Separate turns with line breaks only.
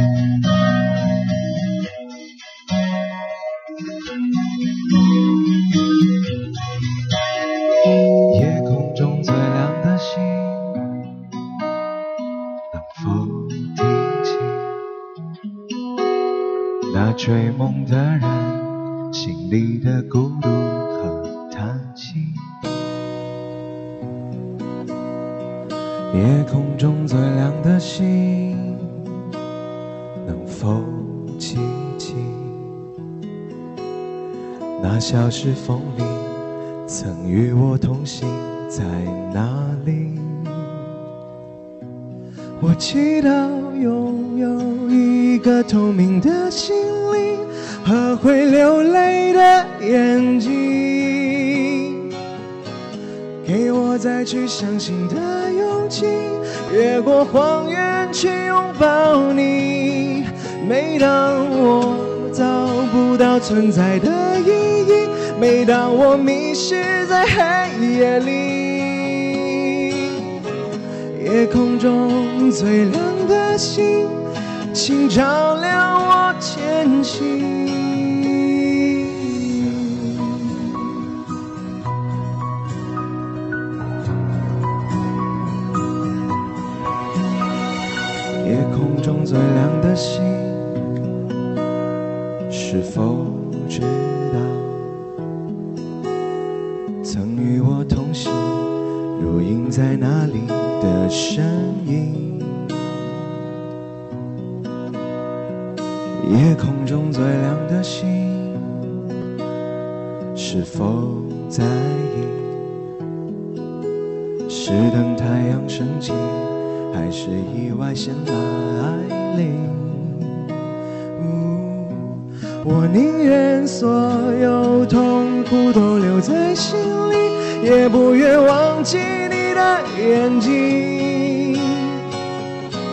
夜空中最亮的星，能否听清？那追梦的人心里的孤独和叹息。夜空中最亮的星，能否记起？那消失风铃曾与我同行在哪里？我祈祷拥有一个透明的心灵和会流泪的眼睛，给我再去相信的勇气，越过谎言去拥抱你。每当我找不到存在的意义，每当我迷失在黑夜里。夜空中最亮的星，请照亮我前行。夜空中最亮的星，是否知道，曾与我同行，如影在哪里的身影？夜空中最亮的星，是否在意？是等太阳升起，还是意外先来临？我宁愿所有痛苦都留在心里，也不愿忘记你的眼睛。